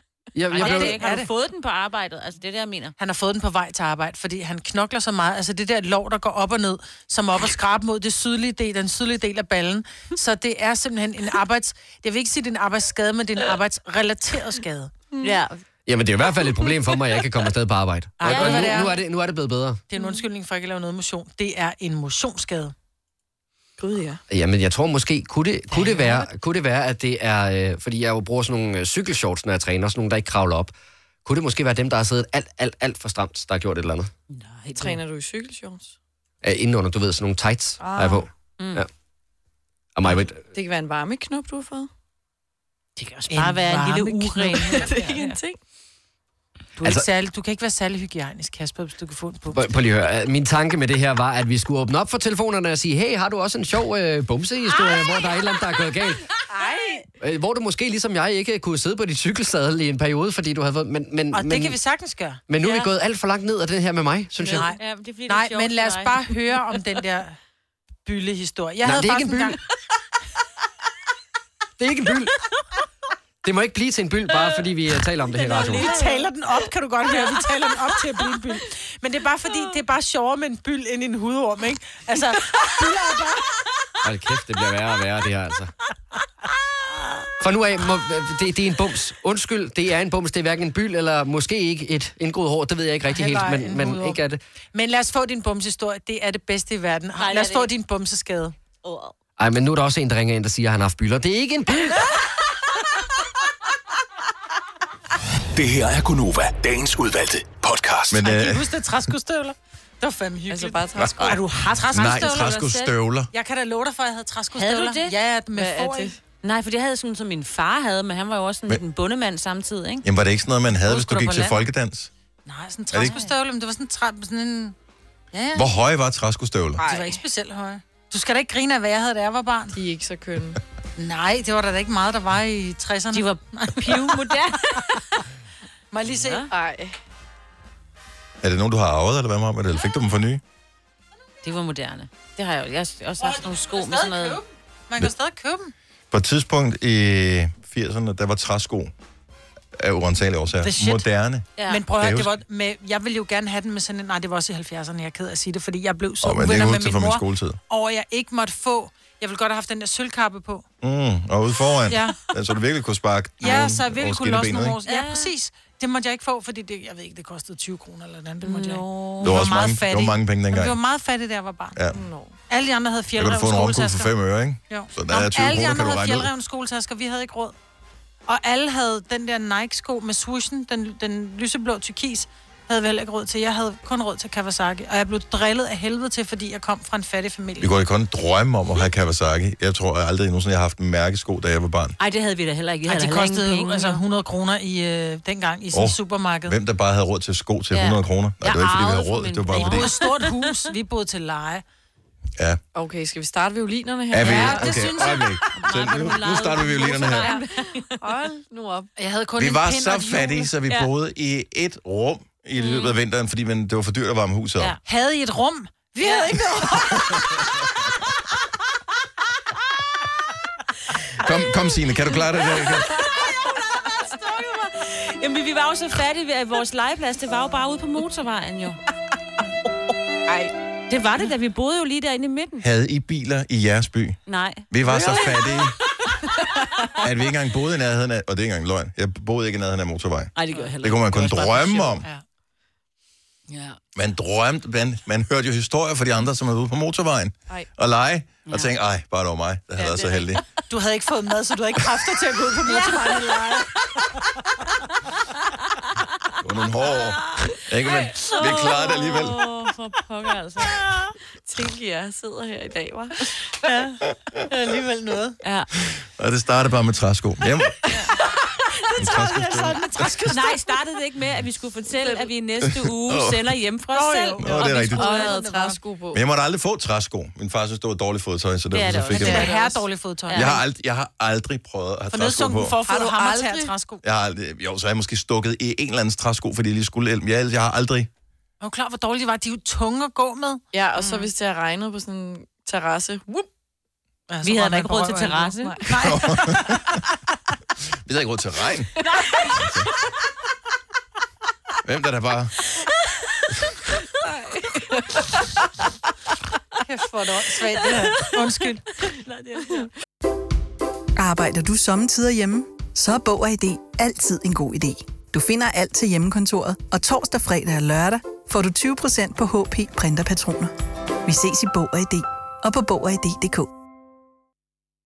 Jeg, Ej, jeg det er blev, det ikke. Har du fået den på arbejdet? Altså, det er det, jeg mener. Han har fået den på vej til arbejde, fordi han knokler så meget. Altså det der lov, der går op og ned, som er op og skrab mod det sydlige del, den sydlige del af ballen. Så det er simpelthen en arbejds... Jeg vil ikke sige, det er en arbejdsskade, men det er en arbejdsrelateret skade. Mm. Ja. Jamen, det er i hvert fald et problem for mig, at jeg ikke kan komme afsted på arbejde. Ej, Og, ved du, og hvad nu, det er? nu, er det, nu er det blevet bedre. Det er en undskyldning for ikke at lave noget motion. Det er en motionsskade. Gud, ja. Jamen, jeg tror måske, kunne det, kunne det, være, kunne det være, at det er... Øh, fordi jeg jo bruger sådan nogle øh, cykelshorts, når jeg træner, sådan nogle, der ikke kravler op. Kunne det måske være dem, der har siddet alt, alt, alt for stramt, der har gjort et eller andet? Træner du i cykelshorts? Øh, indenunder, du ved, sådan nogle tights, ah. Ah. har jeg på. Mm. Ja. Og mig, ved, Det kan være en varmeknop, du har fået. Det kan også bare være en lille uren. det er ikke en ting. Du, er altså, Altså- ikke særlig, du kan ikke være særlig hygiejnisk, Kasper, hvis du kan få en på. Prøv, prøv lige at høre. Øh, Min tanke med det her var, at vi skulle åbne op for telefonerne og sige, hey, har du også en sjov øh, bumsehistorie, hvor der er et eller andet, der er gået galt? Øh, Hvor du måske, ligesom jeg, ikke kunne sidde på dit cykelsadel i en periode, fordi du havde fået... Men, men, Og det men, kan vi sagtens gøre. Men nu er vi gået alt for langt ned af den her med mig, synes jeg. Nej, ja, det er fordi, Nej det er sjovt men lad os for dig. bare høre om den der byllehistorie. Jeg Nej, havde det er ikke faktisk en engang- Det er ikke en byld. Det må ikke blive til en byld, bare fordi vi øh, taler om det her i radioen. Vi taler den op, kan du godt høre. Vi taler den op til at blive en byld. Men det er bare fordi, det er bare sjovere med en byld end en hudorm, ikke? Altså, byller er bare... Hold kæft, det bliver værre og værre, det her altså. For nu af, må, det, det er en bums. Undskyld, det er en bums. Det er hverken en byld eller måske ikke et indgroet hår. Det ved jeg ikke rigtig helt, Heller en men, men hudorm. ikke er det. Men lad os få din bumsehistorie. Det er det bedste i verden. Nej, det lad er os det få ikke. din bumseskade. Ej, men nu er der også en, der ringer ind, der siger, at han har haft bylder. Det er ikke en byld. Det her er Gunova, dagens udvalgte podcast. Men, Ej, øh, øh, kan I huske det træskostøvler? var fandme hyggeligt. Altså bare træsko. Nej. Ej, du har træsko. Nej, træskostøvler. Jeg kan da love dig for, at jeg havde træskostøvler. Havde du det? Ja, med Hvad er for i. det? Nej, for det havde jeg sådan, som min far havde, men han var jo også sådan Men- en bundemand samtidig, ikke? Jamen, var det ikke sådan noget, man havde, hvis du Husker du gik på til landet? folkedans? Nej, sådan en Er det ikke- træskostøvle, men det var sådan en, træ, sådan en... Ja, ja. Hvor høje var træskostøvler? De var ikke specielt høje. Du skal da ikke grine af, hvad jeg havde, da jeg var barn. De er ikke så kønne. Nej, det var der da ikke meget, der var i 60'erne. De var pivmoderne. Må jeg lige se? Nej. Er det nogen, du har arvet, eller hvad med om, eller fik du dem for nye? Det var moderne. Det har jeg jo. Jeg har også haft nogle sko med sådan noget. Man kan stadig købe dem. På et tidspunkt i 80'erne, der var træsko af urensagelige The årsager. shit. Moderne. Ja. Men prøv at høre, Kan det jeg var med, jeg ville jo gerne have den med sådan en... Nej, det var også i 70'erne, jeg er ked af at sige det, fordi jeg blev så Åh, men det uvenner kan jeg med huske min fra min mor. skoletid. Og jeg ikke måtte få... Jeg ville godt have haft den der sølvkappe på. Mm, og ude foran. Ja. ja. Så du virkelig kunne sparke Ja, nogen så jeg over ville kunne losse skinnebenet, nogle ikke? år. Ja, præcis. Det måtte jeg ikke få, fordi det, jeg ved ikke, det kostede 20 kroner eller noget. Det måtte jeg ikke. Det var også mange- det var mange penge dengang. Det var meget fattigt, da jeg var barn. Ja. Alle de andre havde Der kan du fjeldrevne få en romkugle skoletasker. for 5 øre, ikke? Jo. Så der er 20 alle de kroner, andre kan du havde regne ud. fjeldrevne skoletasker, vi havde ikke råd. Og alle havde den der Nike-sko med swooshen, den, den lyseblå turkis, havde vi heller ikke råd til. Jeg havde kun råd til Kawasaki, og jeg blev drillet af helvede til, fordi jeg kom fra en fattig familie. Vi kunne kun drømme om at have Kawasaki. Jeg tror jeg aldrig nogensinde, jeg har haft en mærkesko, da jeg var barn. Ej, det havde vi da heller ikke. Vi Ej, havde de da heller ingen kostede jo penge, altså jo. 100 kroner i øh, dengang i sådan et Åh, supermarked. Hvem der bare havde råd til sko til Ja. 100 kroner? Nej, det var Jeg ikke, fordi vi arvede havde råd. fra Det var bare min fordi... bror. et stort hus, vi boede til leje. Ja. Okay, skal vi starte violinerne her? Er vi? okay, øjeblik. Så nu, nu starter vi violinerne her. Hold nu op. Jeg havde kun Vi var så fattige, så vi boede i et rum i løbet af vinteren, fordi man, det var for dyrt at varme huset op. Mm. Ja. Havde I et rum? Vi havde ikke noget rum. Kom, kom Signe, kan du klare det? Der? Jamen, vi var jo så fattige, at vores legeplads, det var jo bare ude på motorvejen, jo. Ej. Det var det, da vi boede jo lige derinde i midten. Havde I biler i jeres by? Nej. Vi var så fattige, at vi ikke engang boede i nærheden af... Og det er ikke engang løgn. Jeg boede ikke i nærheden af motorvej. Nej, det gjorde jeg heller Det kunne man ikke. kun var også bare drømme for sjov. om. Ja. Ja. Man drømte, man, man hørte jo historier fra de andre, som var ude på motorvejen Ej. og lege, og tænkte, ej, bare det var mig, der havde været så heldig. Du havde ikke fået mad, så du havde ikke kræfter til at gå ud på motorvejen og lege. Det var nogle hårde år. Ikke, men vi klarede det alligevel. Åh, for pokker altså. Tænk, jeg sidder her i dag, var. Ja, det er alligevel noget. Ja. Og det startede bare med træsko. Jamen, Det startede jeg sådan med træskostøvler. Nej, startede det ikke med, at vi skulle fortælle, at vi i næste uge Åh. sender hjem fra Nå, os jo. selv. Nå, det er og vi rigtigt. skulle Og have havde træsko på. men jeg måtte aldrig få træsko. Min far synes, det var dårligt fodtøj, så Det derfor er det så også. fik Det jeg er dem. herredårligt fodtøj. Jeg har, aldrig, jeg har aldrig prøvet at have For træsko nedsunken på. forfod du og hammer til at aldrig? have træsko. Jeg har aldrig, jo, så har jeg måske stukket i en eller anden træsko, fordi jeg lige skulle elme. Jeg, jeg har aldrig... Er du klar, hvor dårlige de var? De er jo tunge at gå med. Ja, og så hvis det har regnet på sådan en terrasse. Whoop. så røg man på røv og alvor. Nej. Vi havde ikke råd til regn. Hvem der der bare... Kæft, hvor er det svært, det her. Undskyld. Arbejder du sommetider hjemme? Så er Bog og ID altid en god idé. Du finder alt til hjemmekontoret, og torsdag, fredag og lørdag får du 20% på HP printerpatroner. Vi ses i Bog og ID og på Bog og ID.dk.